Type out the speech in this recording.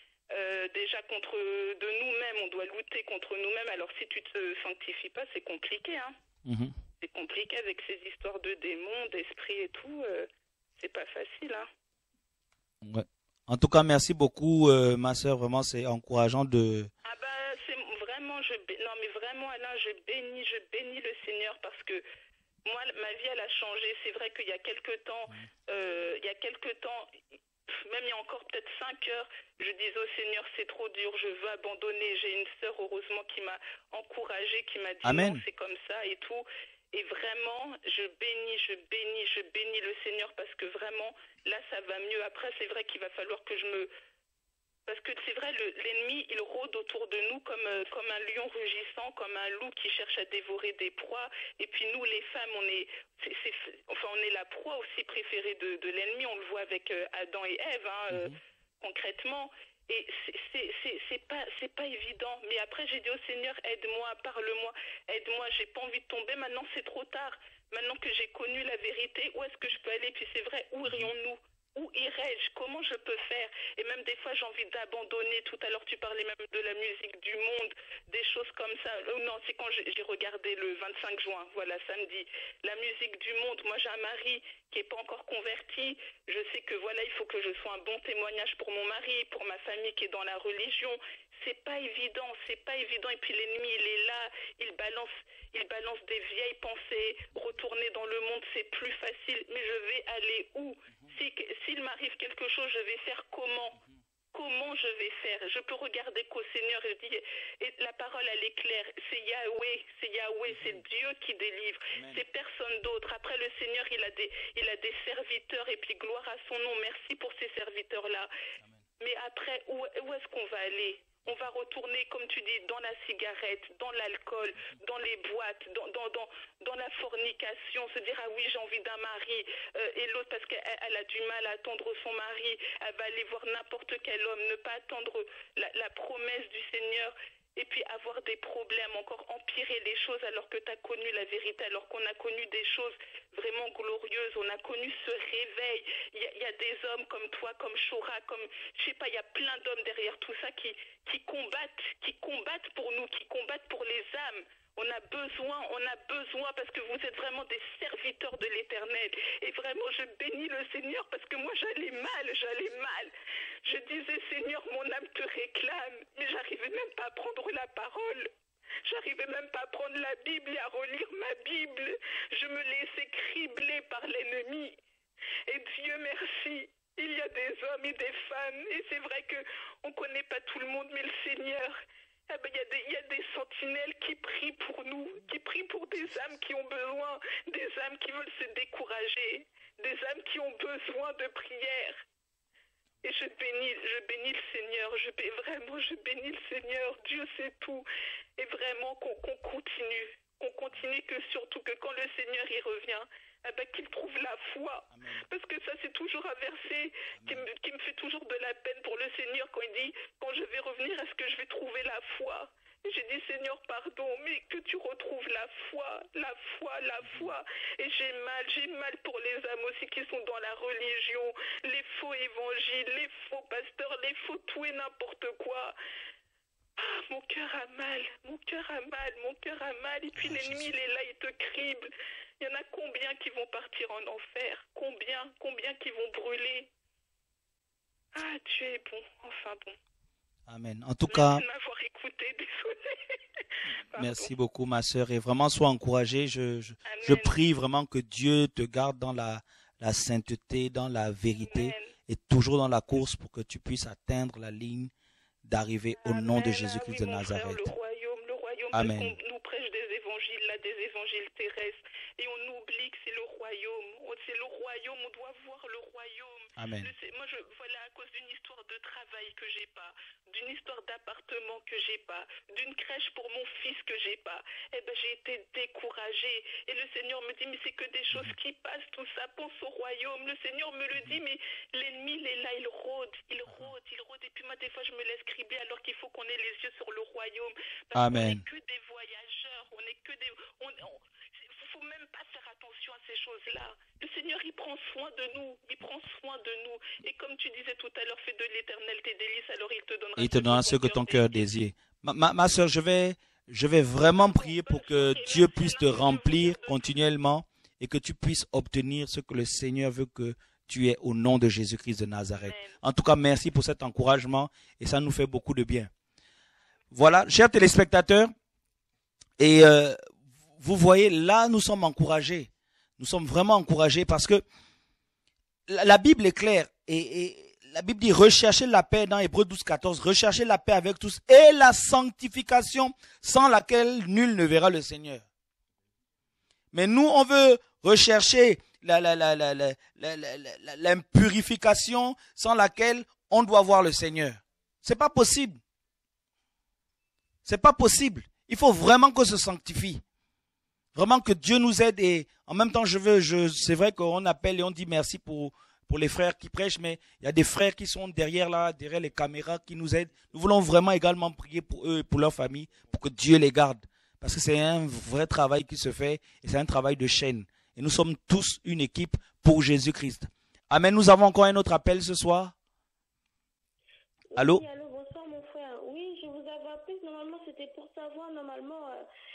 euh, déjà contre de nous-mêmes, on doit lutter contre nous-mêmes. Alors si tu te sanctifies pas, c'est compliqué, hein. Mm-hmm c'est compliqué avec ces histoires de démons, d'esprits et tout. Euh, c'est pas facile, hein. Ouais. En tout cas, merci beaucoup, euh, ma soeur. Vraiment, c'est encourageant de. Ah bah, c'est vraiment, je non mais vraiment, Alain, je bénis, je bénis le Seigneur parce que moi, ma vie, elle a changé. C'est vrai qu'il y a quelque temps, euh, il y a quelque temps, même il y a encore peut-être cinq heures, je disais au Seigneur, c'est trop dur, je veux abandonner. J'ai une sœur, heureusement, qui m'a encouragée, qui m'a dit c'est comme ça et tout. Et vraiment, je bénis, je bénis, je bénis le Seigneur parce que vraiment, là, ça va mieux. Après, c'est vrai qu'il va falloir que je me... Parce que c'est vrai, l'ennemi, il rôde autour de nous comme, euh, comme un lion rugissant, comme un loup qui cherche à dévorer des proies. Et puis nous, les femmes, on est, enfin, on est la proie aussi préférée de, de l'ennemi. On le voit avec euh, Adam et Ève, hein, euh, mhm. concrètement. Et c'est pas c'est pas évident. Mais après j'ai dit au Seigneur aide-moi, parle-moi, aide-moi. J'ai pas envie de tomber. Maintenant c'est trop tard. Maintenant que j'ai connu la vérité, où est-ce que je peux aller? Puis c'est vrai, où irions-nous? Où irais-je? Comment je peux faire? Et même des fois, j'ai envie d'abandonner. Tout à l'heure, tu parlais même de la musique du monde, des choses comme ça. Oh non, c'est quand j'ai regardé le 25 juin, voilà, samedi. La musique du monde. Moi, j'ai un mari qui n'est pas encore converti. Je sais que voilà, il faut que je sois un bon témoignage pour mon mari, pour ma famille qui est dans la religion. C'est pas évident, c'est pas évident. Et puis l'ennemi, il est là, il balance, il balance des vieilles pensées. Retourner dans le monde, c'est plus facile. Mais je vais aller où? S'il m'arrive quelque chose, je vais faire comment? Comment je vais faire? Je peux regarder qu'au Seigneur et dire, et la parole elle est claire, c'est Yahweh, c'est Yahweh, c'est Dieu qui délivre, c'est personne d'autre. Après le Seigneur, il a des, il a des serviteurs et puis gloire à son nom. Merci pour ces serviteurs là. Mais après, où, où est-ce qu'on va aller? On va retourner, comme tu dis, dans la cigarette, dans l'alcool, dans les boîtes, dans, la fornication, se dire, ah oui, j'ai envie d'un mari, euh, et l'autre, parce qu'elle elle a du mal à attendre son mari, elle va aller voir n'importe quel homme, ne pas attendre la promesse du Seigneur et puis avoir des problèmes, encore empirer les choses alors que tu as connu la vérité, alors qu'on a connu des choses vraiment glorieuses, on a connu ce réveil. Il y, a, des hommes comme toi, comme Shora, comme, je sais pas, il y a plein d'hommes derrière tout ça qui combattent, qui combattent pour nous, qui combattent pour les âmes. On a besoin, on a besoin parce que vous êtes vraiment des serviteurs de l'éternel. Et vraiment, je bénis le Seigneur parce que moi, j'allais mal, j'allais mal. Je disais, Seigneur, mon âme te réclame, mais j'arrivais même pas à prendre la parole. J'arrivais même pas à prendre la Bible et à relire ma Bible. Je me laissais cribler par l'ennemi. Et Dieu merci, il y a des hommes et des femmes, et c'est vrai que on connaît pas tout le monde, mais le Seigneur, eh ben, il y, a des, sentinelles qui prient pour nous, qui prient pour des âmes qui ont besoin, des âmes qui veulent se décourager, des âmes qui ont besoin de prière. Et je bénis, je bénis le Seigneur, je bé- vraiment, je bénis le Seigneur, Dieu sait tout. Et vraiment qu'on qu'on continue, qu'on continue, que surtout que quand le Seigneur y revient, eh ben, qu'il trouve la foi. Amen. Parce que ça, c'est toujours un verset qui me, qui me fait toujours de la peine pour le Seigneur quand il dit, quand je vais revenir, est-ce que je vais trouver la foi? J'ai dit, Seigneur, pardon, mais que tu retrouves la foi, la foi, la foi. Et j'ai mal, j'ai mal pour les âmes aussi qui sont dans la religion, les faux évangiles, les faux pasteurs, les faux tout et n'importe quoi. Ah, mon cœur a mal, mon cœur a mal, mon cœur a mal. Et puis Ah, l'ennemi, il est là, il te crible. Il y en a combien qui vont partir en enfer? Combien? Combien qui vont brûler? Ah, tu es bon. Enfin bon. Amen. En tout cas, Merci écouté, beaucoup, ma sœur. Et vraiment, sois encouragée. Je, je, je prie vraiment que Dieu te garde dans la, la sainteté, dans la vérité Amen. et toujours dans la course pour que tu puisses atteindre la ligne d'arrivée au nom de. Jésus-Christ Ah de frère, Nazareth. le royaume, le royaume, Amen. nous prêche des évangiles, là, des évangiles terrestres, et on oublie que c'est le royaume. On- C'est le royaume, on doit voir le royaume. Amen. Le- c'est- moi, je, voilà, à cause d'une histoire de travail que j'ai pas, d'une histoire d'appartement que j'ai pas, d'une crèche pour mon fils que j'ai pas, eh ben, j'ai été découragée. Et le Seigneur me dit, mais c'est que des choses qui passent, tout ça, pense au royaume. Le Seigneur me le dit, mais l'ennemi, il est là, il rôde, il rôde, il rôde. Et puis moi, des fois, je me laisse cribler alors qu'il faut qu'on ait les yeux sur le royaume. Parce Amen. n'est que des voyageurs, on n'est que des... On, on- faut même pas faire attention à ces choses-là. Le Seigneur, il prend soin de nous. Il prend soin de nous. Et comme tu disais tout à l'heure, fais de l'éternel tes délices, alors il te donnera il te donnera ce que ton cœur désire. Ma, ma, ma soeur, je vais, je vais vraiment prier pour que Dieu puisse te remplir continuellement et que tu puisses obtenir ce que le Seigneur veut que tu aies au nom de Jésus-Christ de Nazareth. En tout cas, merci pour cet encouragement et ça nous fait beaucoup de bien. Voilà, chers téléspectateurs, et euh, vous voyez, là, nous sommes encouragés. Nous sommes vraiment encouragés parce que la, Bible est claire et, la Bible dit recherchez la paix dans Hébreux 12, 14, recherchez la paix avec tous et la sanctification sans laquelle nul ne verra le Seigneur. Mais nous, on veut rechercher l'impurification sans laquelle on doit voir le Seigneur. C'est pas possible. C'est pas possible. Il faut vraiment qu'on se sanctifie. Vraiment que Dieu nous aide et en même temps, je veux, je, c'est vrai qu'on appelle et on dit merci pour, pour les frères qui prêchent, mais il y a des frères qui sont derrière là, derrière les caméras qui nous aident. Nous voulons vraiment également prier pour eux et pour leur famille, pour que Dieu les garde. Parce que c'est un vrai travail qui se fait et c'est un travail de chaîne. Et nous sommes tous une équipe pour Jésus-Christ. Amen. Nous avons encore un autre appel ce soir. Allô? Oui, allô, bonsoir mon frère. Oui, je vous avais appelé, normalement c'était pour savoir, normalement, euh,